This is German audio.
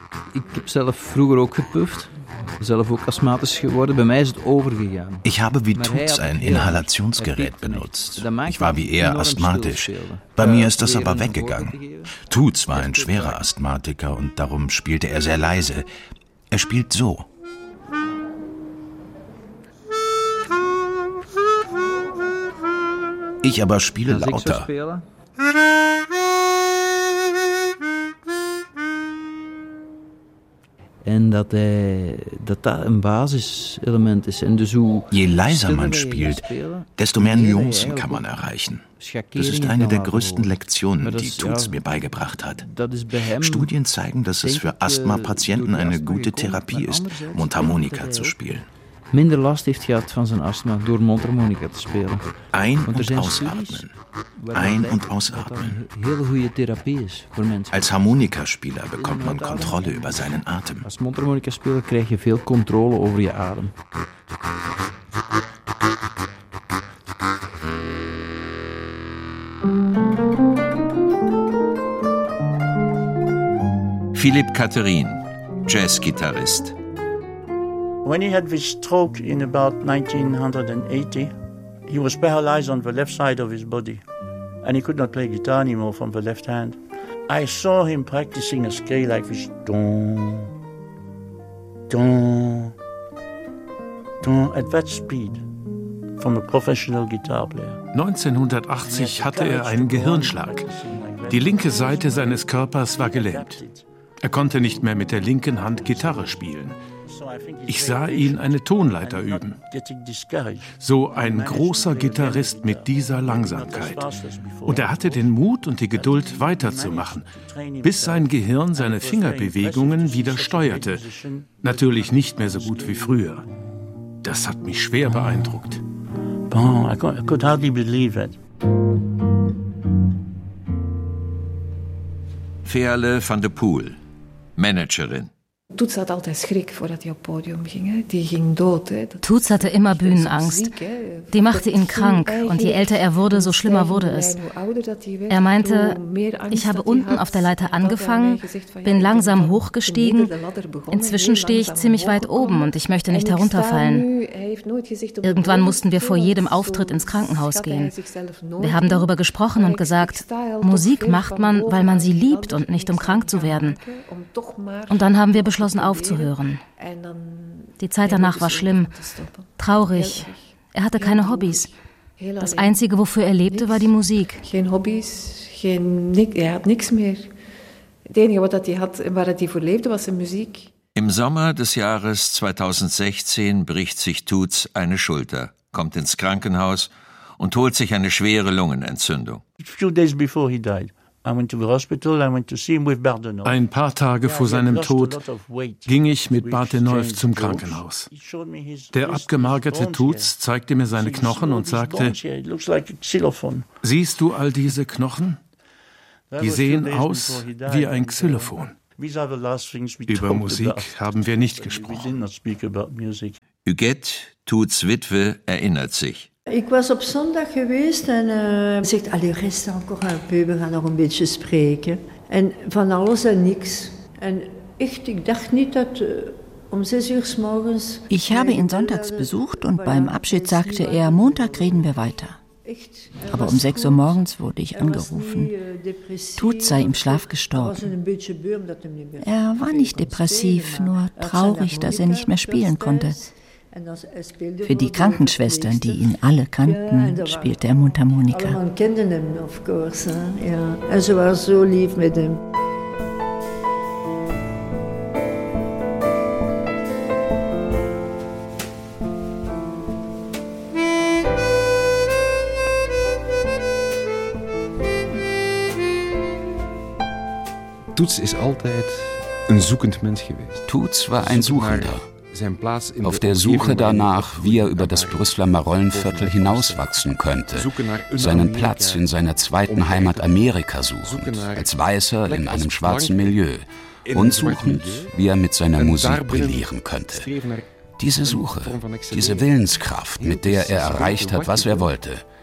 Ich habe zelf vroeger ook gepufft zelf ook asthmatisch geworden. Bei mir ist es overgegaan. Ich habe wie Toots ein Inhalationsgerät benutzt. Ich war wie er asthmatisch. Bei mir ist das aber weggegangen. Toots war ein schwerer Asthmatiker und darum spielte er sehr leise. Er spielt so. Ich aber spiele lauter. En dat, hij, dat dat een basiselement is. En dus hoe Je leiser man spielt, desto mehr Nuancen kann man erreichen. Das ist eine der größten Lektionen, die Tutz mir beigebracht hat. Studien zeigen, dass es für Asthma-Patienten eine gute Therapie ist, Mundharmonika zu spielen. Minder last heeft gehad van zijn astma door mondharmonica te spelen. Ein- und ausatmen. Ein- und ausatmen. Hele goede therapie is voor mensen. Als Harmonikaspieler bekommt man Kontrolle über seinen Atem. Als mondharmonica-speler krijg je veel controle over je adem. Philipp Katharin, Jazzgitarrist. When he had this stroke in about 1980, he was paralyzed on the left side of his body and he could not play guitar anymore from the left hand. I saw him practicing a scale like this don, don, don at that speed from a professional guitar player. 1980 hatte er einen Gehirnschlag. Die linke Seite seines Körpers war gelähmt. Er konnte nicht mehr mit der linken Hand Gitarre spielen. Ich sah ihn eine Tonleiter üben. So ein großer Gitarrist mit dieser Langsamkeit. Und er hatte den Mut und die Geduld weiterzumachen, bis sein Gehirn seine Fingerbewegungen wieder steuerte. Natürlich nicht mehr so gut wie früher. Das hat mich schwer beeindruckt. I could hardly believe it. Verle van de Poel, Managerin. Toets had altijd schrik voordat hij op podium ging. Die ging dood. Toets hatte immer Bühnenangst. Die machte ihn krank und je älter er wurde, so schlimmer wurde es. Er meinte, ich habe unten auf der Leiter angefangen, bin langsam hochgestiegen. Inzwischen stehe ich ziemlich weit oben und ich möchte nicht herunterfallen. Irgendwann mussten wir vor jedem Auftritt ins Krankenhaus gehen. Wir haben darüber gesprochen und gesagt, Musik macht man, weil man sie liebt und nicht um krank zu werden. Und dann haben wir beschlossen, beschlossen aufzuhören. Die Zeit danach war schlimm, traurig. Er hatte keine Hobbys. Das Einzige, wofür er lebte, war die Musik. Geen Hobbys, geen, er niks meer. Het enige wat hij had, waar hij voor leefde, was zijn muziek. Im Sommer des Jahres 2016 bricht sich Tuts eine Schulter, kommt ins Krankenhaus und holt sich eine schwere Lungenentzündung. Ein paar Tage vor seinem Tod ging ich mit Bartenolf zum Krankenhaus. Der abgemagerte Tuts zeigte mir seine Knochen und sagte, siehst du all diese Knochen? Die sehen aus wie ein Xylophon. Über Musik haben wir nicht gesprochen. Huguette, Tuts Witwe, erinnert sich. Ik was op zondag geweest en uh, zegt, allee, rest encore un peu, we gaan nog een beetje spreken. En van alles en niks. En echt, ik dacht niet dat uh, um 6 uur s morgens... Ich habe ihn sonntags besucht und beim Abschied sagte er, Montag reden wir weiter. Aber um 6 Uhr morgens wurde ich angerufen. Tut sei im Schlaf gestorben. Er war nicht depressiv, nur traurig, dass er nicht mehr spielen konnte. Für die Krankenschwestern, die ihn alle kannten, spielte er Mundharmonika. Man kende ihn, of course. Ja. Er war so lieb mit ihm. Toets is altijd een zoekend mens geweest. Toets war ein Suchender. Auf der Suche danach, wie er über das Brüsseler Marollenviertel hinauswachsen könnte, seinen Platz in seiner zweiten Heimat Amerika suchend, als Weißer in einem schwarzen Milieu und suchend, wie er mit seiner Musik brillieren könnte. Diese Suche, diese Willenskraft, mit der er erreicht hat, was er wollte,